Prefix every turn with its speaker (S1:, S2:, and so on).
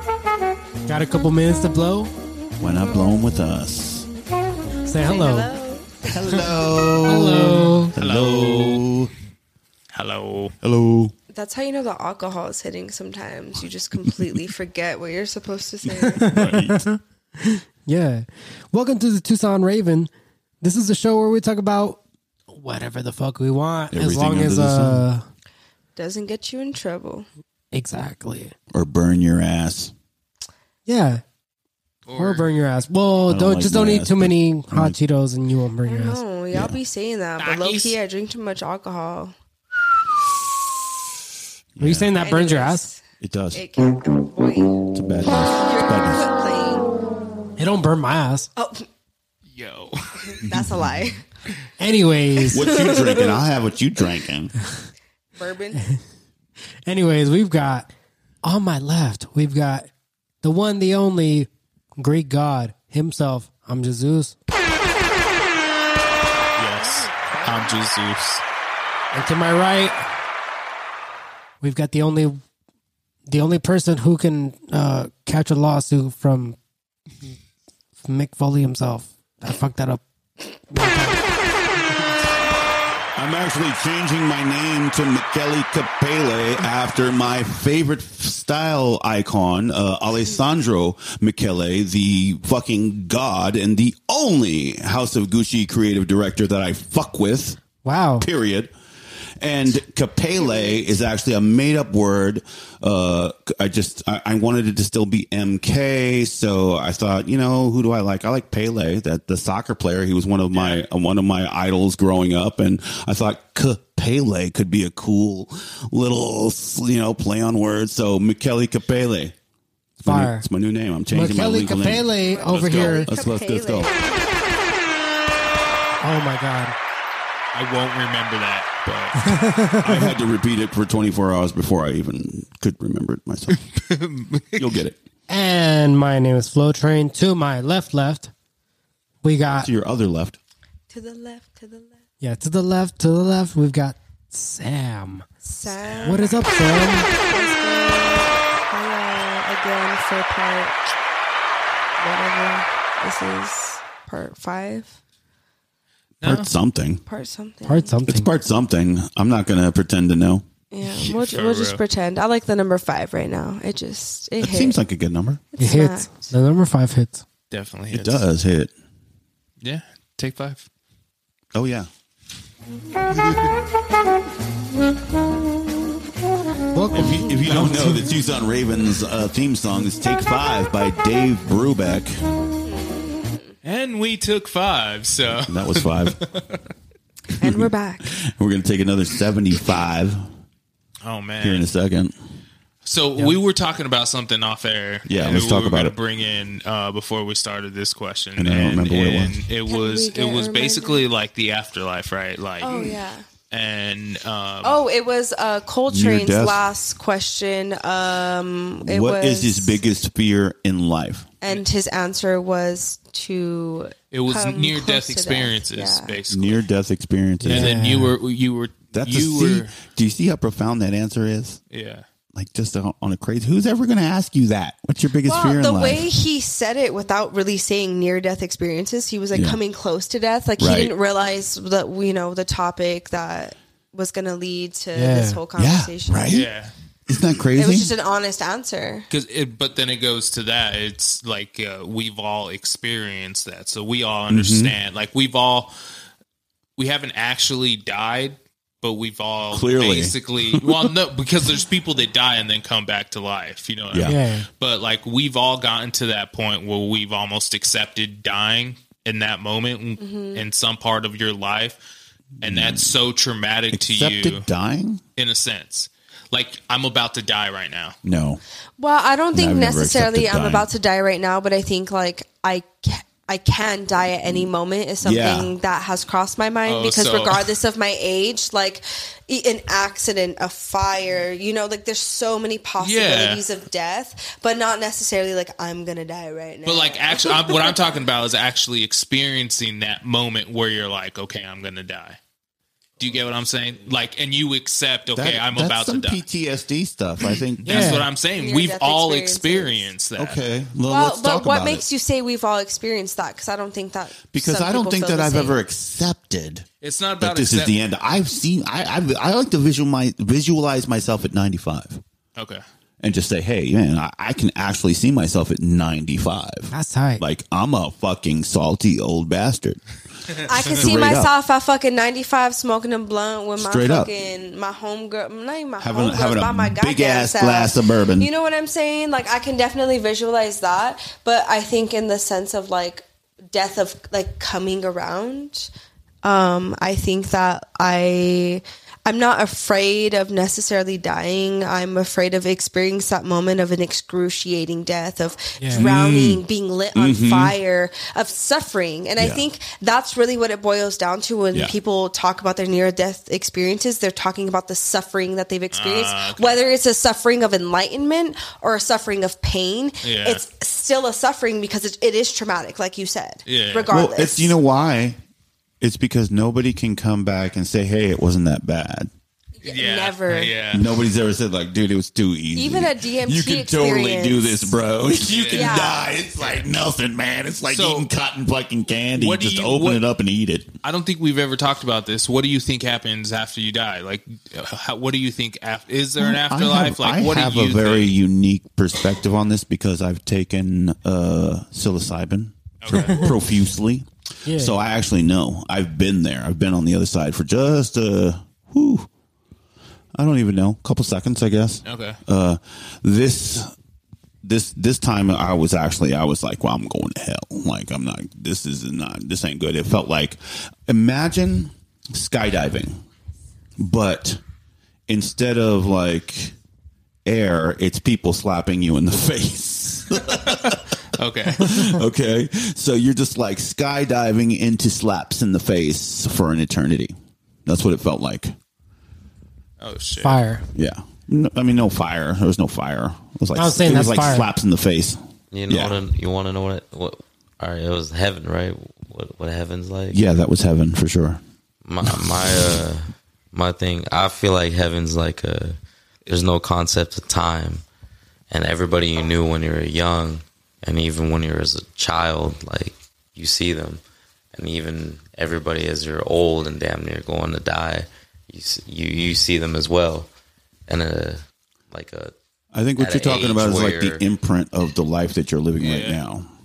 S1: Got a couple minutes to blow?
S2: Why not blow 'em with us?
S1: Say hello.
S2: Hello.
S1: Hello.
S2: Hello.
S3: Hello.
S2: Hello.
S4: That's how you know the alcohol is hitting sometimes. You just completely forget what you're supposed to say.
S1: Yeah. Welcome to the Tucson Raven. This is the show where we talk about whatever the fuck we want as
S2: Everything
S1: long
S2: under
S1: as
S2: the
S1: uh
S4: Doesn't get you in trouble.
S1: exactly.
S2: Or burn your ass.
S1: Yeah. Or, burn your ass. Well,
S2: don't
S1: don't,
S2: like
S1: just don't
S2: my
S1: eat
S2: ass,
S1: too
S2: but-
S1: many hot Cheetos and you won't burn your ass.
S4: No, y'all be saying that, but low
S3: Takis.
S4: key, I drink too much alcohol.
S1: Are you saying that burns your ass?
S4: Anyways,
S2: It does.
S4: It can wait. You're
S2: it's a bad news. It's bad
S4: quit playing.
S1: It don't burn my ass.
S4: Oh,
S3: Yo.
S4: that's a lie.
S1: Anyways,
S2: news. What you drinking? I'll have what you drinking.
S4: Bourbon.
S1: anyways, we've got on my left, we've got the one, the only Greek God himself. I'm Jesus.
S3: Yes. I'm Jesus.
S1: And to my right, we've got the only the only person who can uh, catch a lawsuit from Mick Foley himself. I fucked that up.
S2: I'm actually changing my name to Michele Capele after my favorite f- style icon, uh, Alessandro Michele, the fucking god and the only House of Gucci creative director that I fuck with.
S1: Wow.
S2: period. And capele is actually a made up word. Uh, I just, I, I wanted it to still be MK. So I thought, you know, who do I like? I like Pele, that the soccer player. He was one of my, one of my idols growing up. And I thought capele could be a cool little, you know, play on words. So Michele Capele. It's my new-
S1: Fire.
S2: It's my new name. I'm changing my
S1: Kelly
S2: legal name.
S1: Capele over
S2: Let's go.
S1: here.
S2: Let's, let's, let's go.
S1: Oh my god.
S3: I won't remember that,
S2: I had to repeat it for 24 hours before I even could remember it myself. You'll get it.
S1: And my name is Flow Train. To my left, left, we got
S2: To your other left.
S4: to the left, to the left.
S1: yeah. To the left, to the left, we've got Sam.
S4: Sam.
S1: What is up, Sam?
S4: Let's go. Hello again for part whatever. This is part five,
S3: No.
S2: Part something.
S4: part something.
S1: Heard
S2: It's
S1: something.
S2: part something. I'm not going to pretend to know.
S4: yeah, we'll,
S3: for
S4: we'll
S3: real.
S4: just pretend. I like the number five right now. It just it,
S2: It
S4: hit.
S2: seems like a good number.
S1: It hits.
S4: smacked.
S1: The number five hits.
S3: but definitely
S2: It
S3: is.
S2: does hit.
S3: Yeah. Take five.
S2: Oh, yeah.
S1: Welcome.
S2: If you, if you don't know, the Tucson Ravens uh, theme song is Take Five by Dave Brubeck.
S3: And we took five, so
S2: That was five.
S4: and we're back.
S2: We're going to take another 75
S3: oh man.
S2: here in a second.
S3: So we were talking about something off air.
S2: Yeah,
S3: that
S2: let's
S3: we
S2: talk
S3: were
S2: about
S3: gonna
S2: it.
S3: Bring in uh, before we started this question,
S2: And I don't remember what it was.
S3: and it
S4: Can we
S3: was.
S4: get
S3: It
S4: a
S3: was
S4: reminder?
S3: basically like the afterlife, right? Like,
S4: Oh yeah.
S3: and Mm. um,
S4: Oh, it was
S2: Near
S4: uh, Coltrane's
S2: death.
S4: last question. Um,
S2: What
S4: it
S2: is
S4: was,
S2: his biggest fear in life?
S4: And his answer was to.
S3: it was
S4: come
S3: near
S4: close
S3: death
S4: to
S3: experiences,
S4: Yeah.
S3: basically.
S2: Near death experiences.
S3: And then you were, you were,
S2: That's
S3: you
S2: a C.
S3: were,
S2: Do you see how profound that answer is?
S3: yeah.
S2: like just on on a crazy. Who's ever going to ask you that? What's your biggest fear
S4: Well,
S2: in
S4: the
S2: life?
S4: way he said it without really saying near death experiences, he was like
S2: Yeah.
S4: coming close to death. Like
S2: Right.
S4: he didn't realize that you know the topic that was going to lead to
S1: Yeah.
S4: this whole conversation.
S2: right?
S3: Yeah.
S2: Isn't that
S4: It was
S2: crazy?
S4: just an honest answer.
S3: Cause it, but then it goes to that. It's like uh, we've all experienced that, so we
S2: Mm-hmm.
S3: all understand. Like we've all, we haven't actually died, but we've all
S2: Clearly.
S3: basically. Well, no, because there's people that die and then come back to life. You know. What I
S2: Yeah.
S3: mean?
S1: Yeah.
S3: But like we've all gotten to that point where we've almost accepted dying in that moment in some part of your life, and that's so traumatic to you
S2: Mm. Accepted dying?
S3: in a sense. Like I'm about to die right now.
S2: No.
S4: Well, I don't think
S2: I've never
S4: necessarily
S2: accepted
S4: I'm
S2: dying.
S4: about to die right now, but I think like I ca- I can die at any moment is something
S2: Yeah.
S4: that has crossed my mind
S3: Oh,
S4: because
S3: so-
S4: regardless of my age, like e- an accident, a fire, you know, like there's so many possibilities of death, but not necessarily like I'm gonna die right now.
S3: But like, actually, I'm, what I'm talking about is actually experiencing that moment where you're like, okay, I'm gonna die. Do you get what I'm saying? Like, and you accept, okay,
S2: That-
S3: I'm
S2: that's
S3: about to
S2: some
S3: die.
S2: PTSD stuff. I think.
S3: That's
S1: Yeah.
S3: what I'm saying.
S4: Near
S3: We've
S4: death
S3: all
S4: experiences.
S3: experienced that.
S2: Okay. Well,
S4: well,
S2: let's
S4: but
S2: talk
S4: what
S2: about
S4: makes
S2: it.
S4: you say we've all experienced that? Because I don't think that
S2: Because
S4: some
S2: I don't
S4: people
S2: think that
S4: feel the
S2: I've
S4: same.
S2: ever accepted
S3: It's not about
S2: that this is
S3: accept-
S2: the end. I've seen. I I, I like to visual my, visualize myself at ninety five
S3: Okay.
S2: and just say, hey, man, I, I can actually see myself at ninety five.
S1: That's tight.
S2: Like I'm a fucking salty old bastard.
S4: I can see
S2: Straight
S4: myself at fucking 95 smoking a blunt with my
S2: Straight up.
S4: fucking my homegirl, not even my
S2: Having-
S4: homegirl,
S2: having a
S4: by my goddamn
S2: big-ass
S4: self.
S2: glass of bourbon.
S4: You know what I'm saying? Like I can definitely visualize that, but I think in the sense of like death of like coming around, um, I think that I I'm not afraid of necessarily dying. I'm afraid of experiencing that moment of an excruciating death, of
S1: Yeah.
S4: drowning, being lit on fire, of suffering. And I
S2: Mm. Mm-hmm. Yeah.
S4: think that's really what it boils down to when
S2: Yeah.
S4: people talk about their near death experiences. They're talking about the suffering that they've experienced,
S3: Ah, okay.
S4: whether it's a suffering of enlightenment or a suffering of pain.
S3: Yeah.
S4: It's still a suffering because it, it is traumatic, like you said.
S3: Yeah.
S4: Regardless,
S2: Well, it's you know why? It's because nobody can come back and say, "Hey, it wasn't that bad."
S3: Yeah.
S4: Never.
S3: Yeah.
S2: Nobody's ever said like, "Dude, it was too easy."
S4: Even a DMT
S2: you can totally do
S4: experience.
S2: this, bro. You can
S4: Yeah.
S2: die. It's like nothing, man. It's like
S3: So-
S2: eating cotton fucking candy.
S3: What do
S2: Just
S3: you-
S2: open
S3: what-
S2: it up and eat it.
S3: I don't think we've ever talked about this. What do you think happens after you die? Like, uh, how, what do you think? Af- is there an
S2: I
S3: afterlife?
S2: have,
S3: like,
S2: I
S3: what
S2: have
S3: do you
S2: a very
S3: think?
S2: unique perspective on this because I've taken uh, psilocybin pro- profusely,
S1: Yeah.
S2: so I actually know. I've been there. I've been on the other side for just uh, whew, I don't even know, a couple seconds, I guess.
S3: Okay.
S2: Uh, this. This this time I was actually I was like, well, I'm going to hell. Like I'm not. This is not. This ain't good. It felt like, imagine skydiving, but instead of like air, it's people slapping you in the face.
S3: Okay.
S2: okay. So you're just like skydiving into slaps in the face for an eternity. That's what it felt like.
S3: Oh shit.
S1: Fire.
S2: Yeah. No, I mean, no fire. There was no fire. It was like,
S1: I was saying
S2: it was
S1: that's
S2: like
S1: fire.
S2: slaps in the face.
S5: You know,
S2: Yeah.
S5: wanna, you want to know what, it- what? All right, it was heaven, right? What what heaven's like?
S2: Yeah, that was heaven for sure.
S5: My my uh, my thing. I feel like heaven's like a. There's no concept of time, and everybody you knew when you were young, and even when you were as a child, like you see them, and even everybody as you're old and damn near going to die, you s- you you see them as well, and a like uh, a
S2: I think what
S5: At
S2: you're
S5: an
S2: talking about
S5: age
S2: is like
S5: where
S2: the
S5: you're-
S2: imprint of the life that you're living right
S3: Yeah.
S2: now.